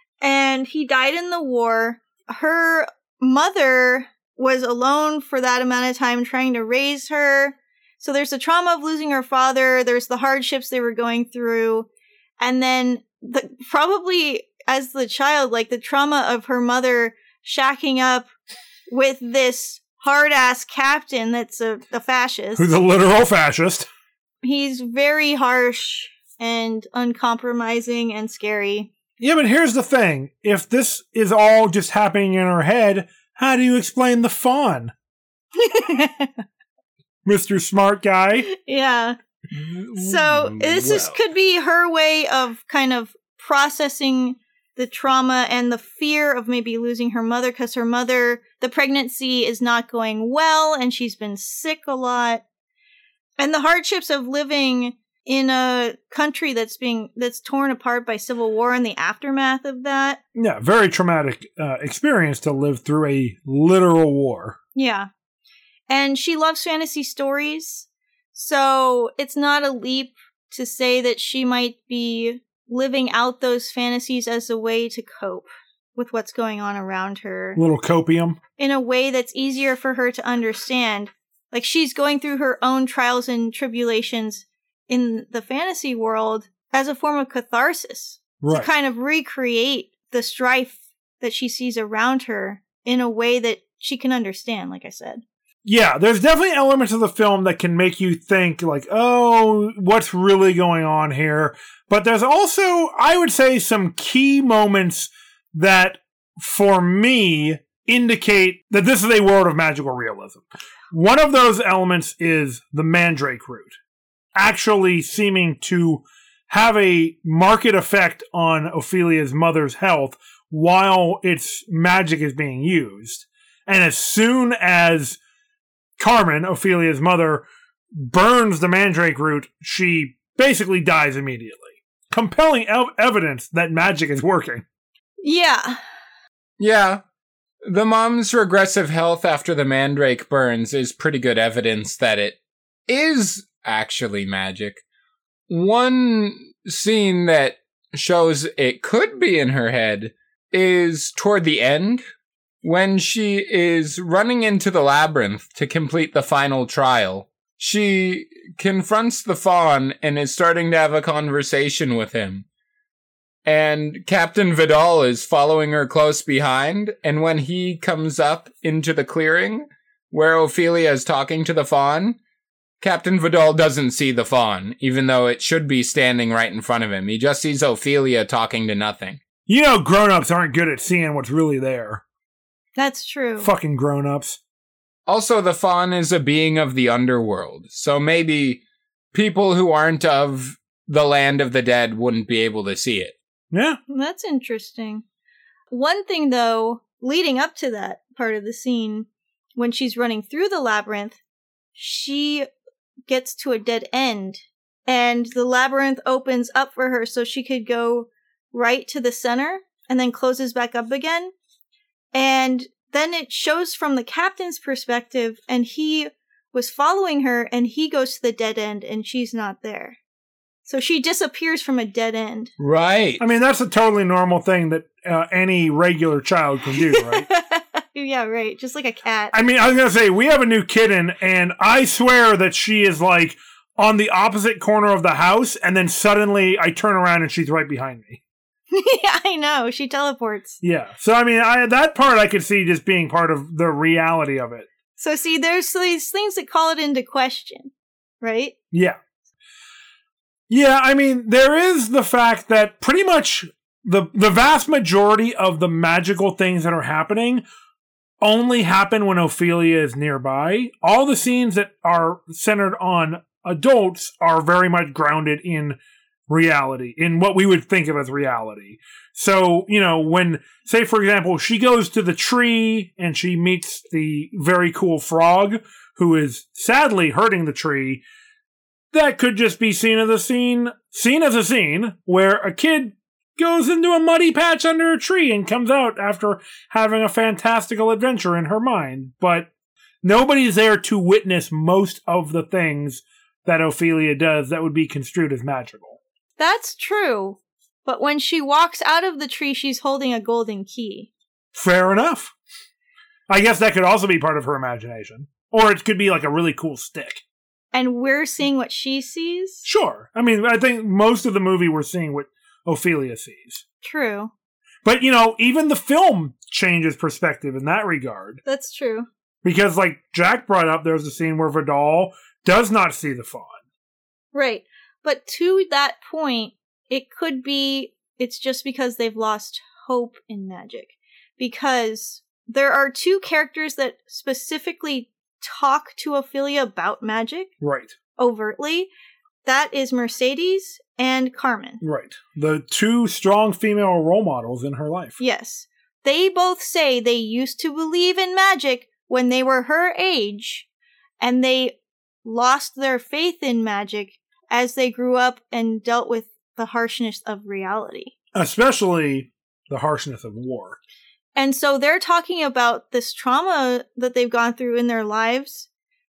And he died in the war. Her mother was alone for that amount of time trying to raise her. So there's the trauma of losing her father, there's the hardships they were going through, and then the probably as the child, like the trauma of her mother shacking up with this hard ass captain that's a, a fascist. Who's a literal fascist. He's very harsh and uncompromising and scary. Yeah, but here's the thing. If this is all just happening in her head, how do you explain the fawn? Mr. Smart Guy? yeah. So this is could be her way of kind of processing the trauma and the fear of maybe losing her mother because her mother the pregnancy is not going well and she's been sick a lot and the hardships of living in a country that's being that's torn apart by civil war and the aftermath of that Yeah, very traumatic uh, experience to live through a literal war. Yeah. And she loves fantasy stories. So it's not a leap to say that she might be living out those fantasies as a way to cope with what's going on around her A little copium. in a way that's easier for her to understand. Like she's going through her own trials and tribulations in the fantasy world as a form of catharsis Right. to kind of recreate the strife that she sees around her in a way that she can understand, like I said. yeah, there's definitely elements of the film that can make you think, like, oh, what's really going on here? But there's also, I would say, some key moments that, for me, indicate that this is a world of magical realism. One of those elements is the mandrake root actually seeming to have a market effect on Ophelia's mother's health while its magic is being used. And as soon as Carmen, Ophelia's mother, burns the mandrake root, she basically dies immediately. Compelling ev- evidence that magic is working. Yeah. Yeah. The mom's regressive health after the mandrake burns is pretty good evidence that it is actually magic. One scene that shows it could be in her head is toward the end when she is running into the labyrinth to complete the final trial. She confronts the fawn and is starting to have a conversation with him and Captain Vidal is following her close behind. And when he comes up into the clearing where Ophelia is talking to the fawn, Captain Vidal doesn't see the fawn, even though it should be standing right in front of him. He just sees Ophelia talking to nothing. You know, grown ups aren't good at seeing what's really there. That's true. Fucking grown ups. Also, the fawn is a being of the underworld, so maybe people who aren't of the land of the dead wouldn't be able to see it. Yeah. That's interesting. One thing, though, leading up to that part of the scene, when she's running through the labyrinth, she gets to a dead end, and the labyrinth opens up for her so she could go right to the center and then closes back up again. And then it shows from the captain's perspective, and he was following her, and he goes to the dead end, and she's not there. So she disappears from a dead end. Right. I mean, that's a totally normal thing that uh, any regular child can do, right? yeah, right. Just like a cat. I mean, I was gonna say we have a new kitten, and I swear that she is like on the opposite corner of the house, and then suddenly I turn around and she's right behind me. yeah, I know. She teleports. Yeah. So I mean, I, that part I could see just being part of the reality of it. So see, there's these things that call it into question, right? Yeah. Yeah, I mean, there is the fact that pretty much the the vast majority of the magical things that are happening only happen when Ophelia is nearby. All the scenes that are centered on adults are very much grounded in reality, in what we would think of as reality. So, you know, when, say, for example, she goes to the tree and she meets the very cool frog who is sadly hurting the tree, that could just be seen as a scene, seen as a scene where a kid goes into a muddy patch under a tree and comes out after having a fantastical adventure in her mind. But nobody's there to witness most of the things that Ophelia does that would be construed as magical. That's true. But when she walks out of the tree, she's holding a golden key. Fair enough. I guess that could also be part of her imagination. Or it could be like a really cool stick. And we're seeing what she sees? Sure. I mean, I think most of the movie we're seeing what Ophelia sees. True. But, you know, even the film changes perspective in that regard. That's true. Because, like Jack brought up, there's a scene where Vidal does not see the fawn. Right. But to that point, it could be it's just because they've lost hope in magic. Because there are two characters that specifically talk to Ophelia about magic Right. overtly. That is Mercedes and Carmen. Right. The two strong female role models in her life. Yes. They both say they used to believe in magic when they were her age, and they lost their faith in magic as they grew up and dealt with the harshness of reality. Especially the harshness of war. And so they're talking about this trauma that they've gone through in their lives,